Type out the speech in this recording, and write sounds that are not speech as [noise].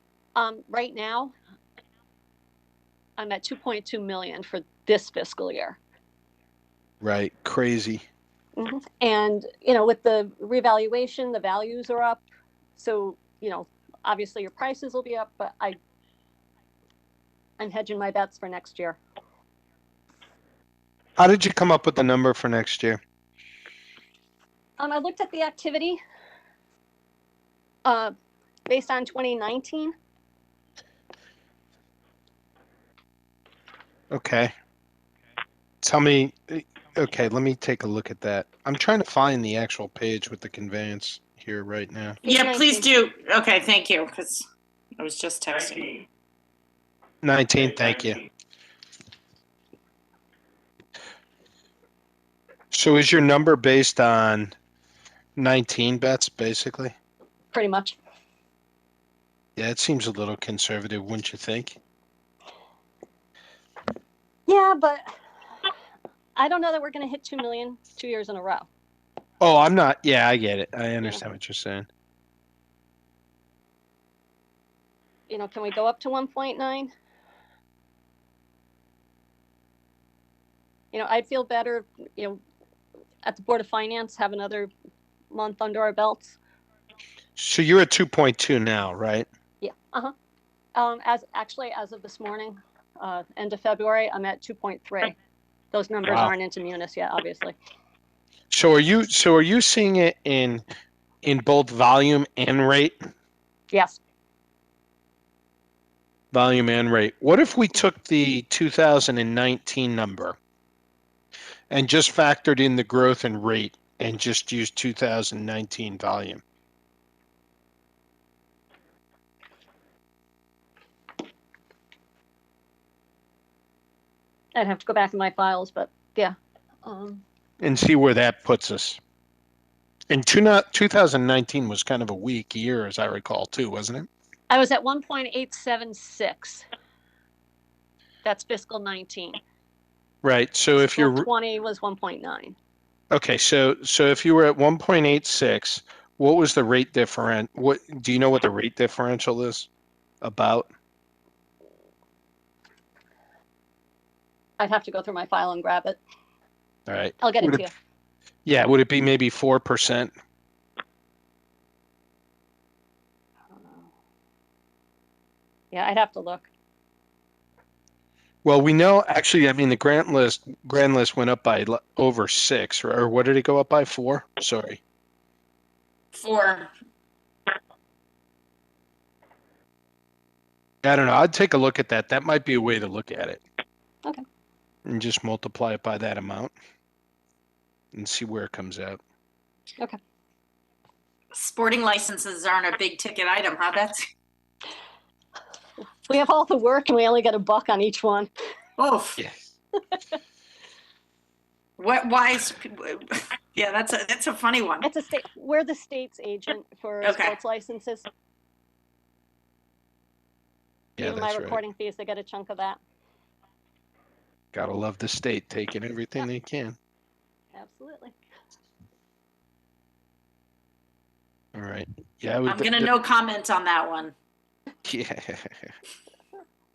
Um, right now, I'm at two point two million for this fiscal year. Right. Crazy. And, you know, with the revaluation, the values are up. So, you know, obviously your prices will be up, but I, I'm hedging my bets for next year. How did you come up with the number for next year? Um, I looked at the activity, uh, based on twenty nineteen. Okay. Tell me. Okay, let me take a look at that. I'm trying to find the actual page with the conveyance here right now. Yeah, please do. Okay, thank you, because I was just texting. 19, thank you. So is your number based on 19 bets, basically? pretty much. Yeah, it seems a little conservative, wouldn't you think? Yeah, but I don't know that we're gonna hit two million two years in a row. Oh, I'm not. Yeah, I get it. I understand what you're saying. You know, can we go up to one point nine? You know, I'd feel better, you know, at the Board of Finance, have another month under our belts. So you're at 2.2 now, right? Yeah, uh-huh. Um, as, actually, as of this morning, uh, end of February, I'm at two point three. Those numbers Wow. aren't into Munis yet, obviously. So are you so are you seeing it in in both volume and rate? Yes, volume and rate. What if we took the 2019 number and just factored in the growth and rate and just used 2019 volume? I'd have to go back in my files, but yeah. Um, and see where that puts us. And two, 2019 was kind of a weak year, as I recall, too, wasn't it? I was at one point eight seven six. That's fiscal nineteen. Right. So if Fiscal you're Twenty was one point nine. okay, so so if you were at 1.86, what was the rate different? What do you know what the rate differential is about? I'd have to go through my file and grab it. All right. I'll get it Would to you. Yeah. Would it be maybe four percent? Yeah, I'd have to look. Well, we know actually. I mean, the grant list grand list went up by l- over six, or, or what did it go up by? Four. Sorry. Four. I don't know. I'd take a look at that. That might be a way to look at it. Okay. And just multiply it by that amount, and see where it comes out. Sporting licenses aren't a big ticket item, huh, Betsy? We have all the work and we only get a buck on each one. Oof. Yes. What, why is, yeah, that's a, that's a funny one. It's a state, we're the state's agent for Okay. sports licenses. Yeah, Even my that's right. recording fees, they get a chunk of that. Gotta love the state taking everything they can. Absolutely. All right. Yeah. I would- I'm gonna no comment on that one. [laughs] Yeah.